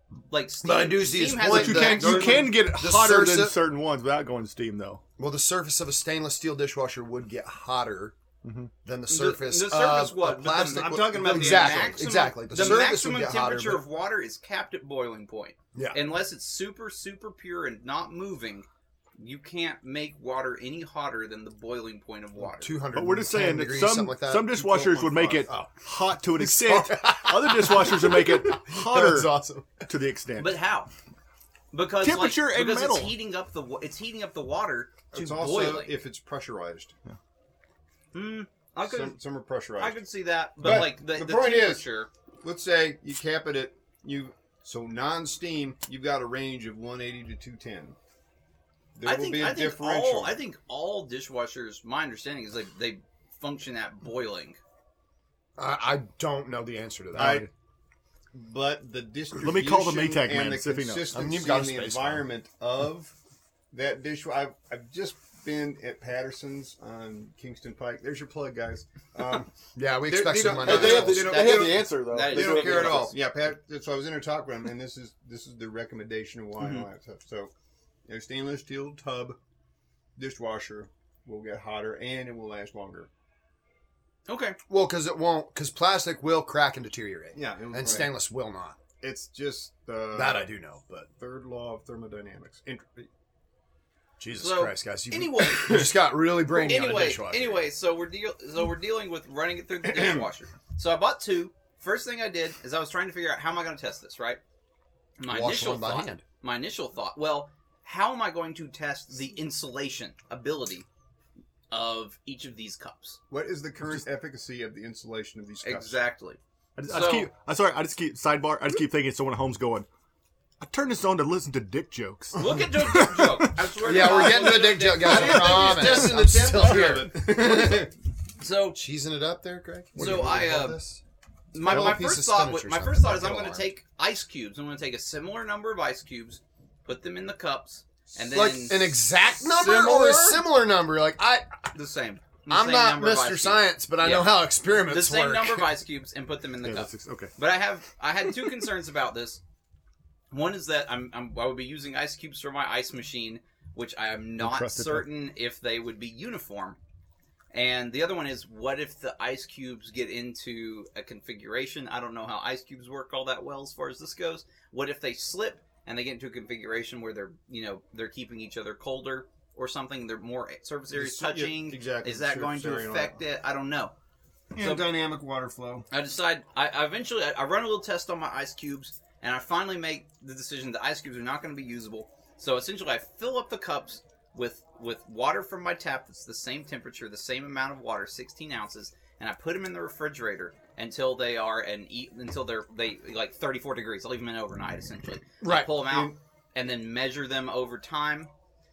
Like steam, But I do see his steam has point But a- you the- can the- you can get it the hotter than surface- certain ones without going steam though. Well, the surface of a stainless steel dishwasher would get hotter Mhm. than the The- surface. the surface of A what? But the- plastic I'm would- talking about the exactly, maximum- exactly. The, the surface maximum would get temperature hotter, of water is capped at boiling point. Yeah. Unless it's super super pure and not moving, you can't make water any hotter than the boiling point of water. Two hundred. But we're just saying that degrees, some something like that. some You dishwashers pull would make it one hot to an from- extent. Sorry. Other dishwashers would make it hotter That's awesome. to the extent. But how? Because Temperature like, and because metal. it's heating up the wa- it's heating up the water to It's also boiling. if it's pressurized. Hmm, I could Some, some are pressurized. I could see that, but, But like the, the the, point is- temperature. Let's say you cap it at you. So non-steam, you've got a range of 180 to 210. There I will think be a I think differential. all I think all dishwashers. My understanding is like they function at boiling. I, I don't know the answer to that. I- but the distribution me call the Maytag man and the and see if he knows. consistency I mean, you've got a and the space environment of that dish. I've, I've just been at Patterson's on Kingston Pike. There's your plug, guys. Um, yeah, we They- expect they some don't- money. they have the- they don't- they have the answer though. That they is- don't care at all. Yes. Yeah, Pat. So I was in a talk with him, and this is this is the recommendation of why and Mm-hmm. all that stuff. So, a stainless steel tub dishwasher will get hotter and it will last longer. Okay, well, because it won't. Because plastic will crack and deteriorate, Yeah, it will- and stainless will not. It's just uh, That I do know. But Third law of thermodynamics. Entropy. Jesus So, Christ, guys, you, anyway. you just got really brainy on a anyway, dishwasher. anyway, so we're deal so we're dealing with running it through the dishwasher. So I bought two. First thing I did is I was trying to figure out how am I going to test this, right? My Wash initial one by thought, hand. my initial thought, well, how am I going to test the insulation ability of each of these cups? What is the current efficacy of the insulation of these cups? Exactly. I just, I just So- keep. I'm sorry. I just keep sidebar. I just keep thinking someone at home's going. I turned this on to listen to dick jokes. Look at Joe's dick joke. I swear to Yeah, God, we're getting to look the dick at joke, guys. How do you I think promise. he's testing the I'm still temperature here. of it? So Cheesing it up there, Greg. So I, uh, my, Well, my a piece first of thought spinach was, or my something. first thought is That'd I'm go going to hard. take ice cubes. I'm going to take a similar number of ice cubes, put them in the cups, and then like an exact number or similar- a similar number. Like I, the same. The I'm same not number of ice Mr. cubes. Science, but I know Yeah. how experiments The same work. number of ice cubes and put them in the Yeah, cups. that's, okay. But I have I had two concerns about this. One is that I'm, I'm I would be using ice cubes for my ice machine, which I am not Encrusted certain if they would be uniform. And the other one is what if the ice cubes get into a configuration? I don't know how ice cubes work all that well as far as this goes. What if they slip and they get into a configuration where they're you know they're keeping each other colder or something? They're more surface areas Yeah, touching. exactly, Is that surface going to area and all affect that. it? I don't know. And So- dynamic water flow. I decide. I I eventually I, I run a little test on my ice cubes, and I finally make the decision that ice cubes are not going to be usable. So essentially, I fill up the cups with with water from my tap that's the same temperature, the same amount of water, 16 ounces, and I put them in the refrigerator until they are and eat until they're they like 34 degrees. I leave them in overnight essentially. I Right. pull them out and then measure them over time,